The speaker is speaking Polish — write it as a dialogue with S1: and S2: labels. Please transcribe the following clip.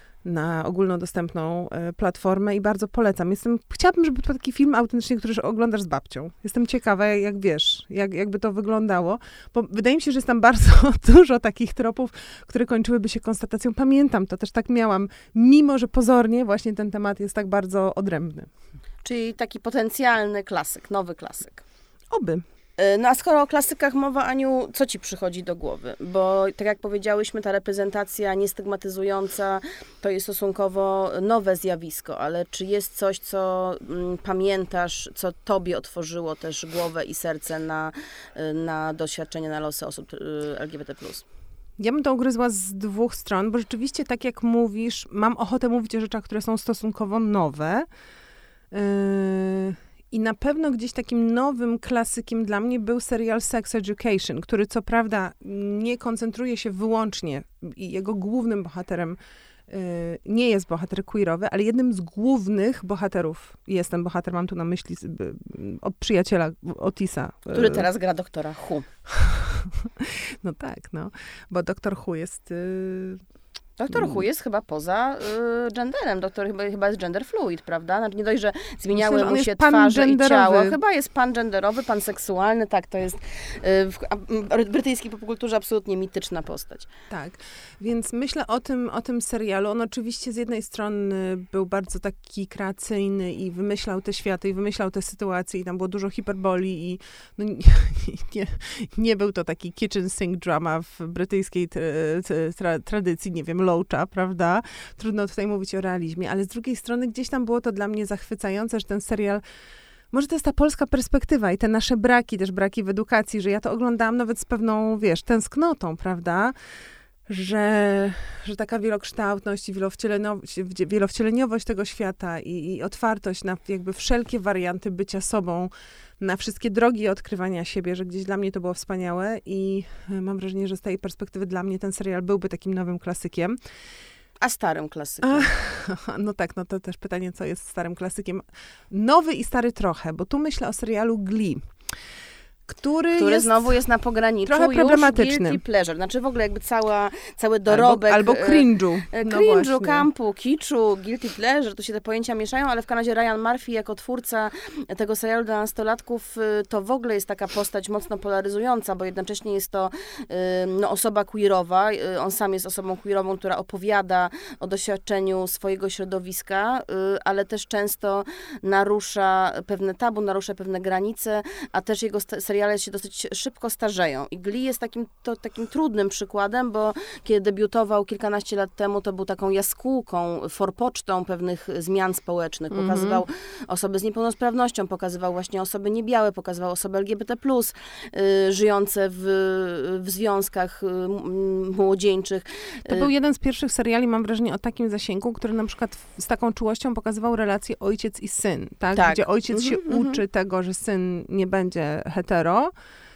S1: na ogólnodostępną e, platformę i bardzo polecam. Jestem, chciałabym, żeby to był taki film autentycznie, który oglądasz z babcią. Jestem ciekawa, jak wiesz, jak, jakby to wyglądało, bo wydaje mi się, że jest tam bardzo dużo takich tropów, które kończyłyby się konstatacją. Pamiętam to, też tak miałam, mimo że pozornie właśnie ten temat jest tak bardzo, bardzo, odrębny.
S2: Czyli taki potencjalny klasyk, nowy klasyk.
S1: Oby.
S2: E, no a skoro o klasykach mowa, Aniu, co ci przychodzi do głowy? Bo tak jak powiedziałyśmy, ta reprezentacja niestygmatyzująca to jest stosunkowo nowe zjawisko, ale czy jest coś, co mm, pamiętasz, co tobie otworzyło też głowę i serce na, e, na doświadczenie, na losy osób e, LGBT+.
S1: Ja bym to ugryzła z dwóch stron, bo rzeczywiście, tak jak mówisz, mam ochotę mówić o rzeczach, które są stosunkowo nowe. Yy i na pewno gdzieś takim nowym klasykiem dla mnie był serial Sex Education, który co prawda nie koncentruje się wyłącznie i jego głównym bohaterem y, nie jest bohater queerowy, ale jednym z głównych bohaterów jest ten bohater, mam tu na myśli od przyjaciela Otisa.
S2: Który y, teraz gra doktora Hu.
S1: no tak, no, bo doktor Hu jest y,
S2: Doktor Hu jest chyba poza y, genderem. Doktor chyba, chyba jest gender fluid, prawda? Znaczy nie dość, że zmieniały Myślę, mu się twarze i ciało. Chyba jest pan genderowy, pan seksualny, tak, to jest y, w brytyjskiej popkulturze absolutnie mityczna postać.
S1: Tak, więc myślę o tym, o tym serialu. On oczywiście z jednej strony był bardzo taki kreacyjny i wymyślał te światy i wymyślał te sytuacje i tam było dużo hiperboli i no, nie, nie, nie, był to taki kitchen sink drama w brytyjskiej tra, tradycji, nie wiem, Loacha, prawda? Trudno tutaj mówić o realizmie, ale z drugiej strony gdzieś tam było to dla mnie zachwycające, że ten serial może to jest ta polska perspektywa i te nasze braki, też braki w edukacji, że ja to oglądałam nawet z pewną, wiesz, tęsknotą, prawda? Że, że taka wielokształtność i wielowcieleniowość tego świata i, i otwartość na jakby wszelkie warianty bycia sobą, na wszystkie drogi odkrywania siebie, że gdzieś dla mnie to było wspaniałe i e, mam wrażenie, że z tej perspektywy dla mnie ten serial byłby takim nowym klasykiem.
S2: A starym klasykiem?
S1: A, no tak, no to też pytanie, co jest starym klasykiem. Nowy i stary trochę, bo tu myślę o serialu Glee który,
S2: który
S1: jest
S2: znowu jest na pograniczu
S1: trochę problematyczny.
S2: guilty pleasure. Znaczy w ogóle jakby cała, cały dorobek...
S1: Albo, albo cringe'u.
S2: E, no cringe'u, kampu, kiczu, guilty pleasure, tu się te pojęcia mieszają, ale w razie Ryan Murphy jako twórca tego serialu dla nastolatków y, to w ogóle jest taka postać mocno polaryzująca, bo jednocześnie jest to y, no, osoba queerowa, y, on sam jest osobą queerową, która opowiada o doświadczeniu swojego środowiska, ale też często narusza pewne tabu, narusza pewne granice, a też jego seriale się dosyć szybko starzeją. I Glee jest takim, to, takim trudnym przykładem, bo kiedy debiutował kilkanaście lat temu, to był taką jaskółką, forpocztą pewnych zmian społecznych. Mhm. Pokazywał mm -hmm. osoby z niepełnosprawnością, pokazywał właśnie osoby niebiałe, pokazywał osoby LGBT+, y, żyjące w, w związkach y, młodzieńczych.
S1: To był jeden z pierwszych seriali, mam wrażenie, o takim zasięgu, który na przykład z taką czułością pokazywał relację ojciec i syn, tak? tak. Gdzie ojciec mm -hmm, się mm -hmm. uczy tego, że syn nie będzie hetero,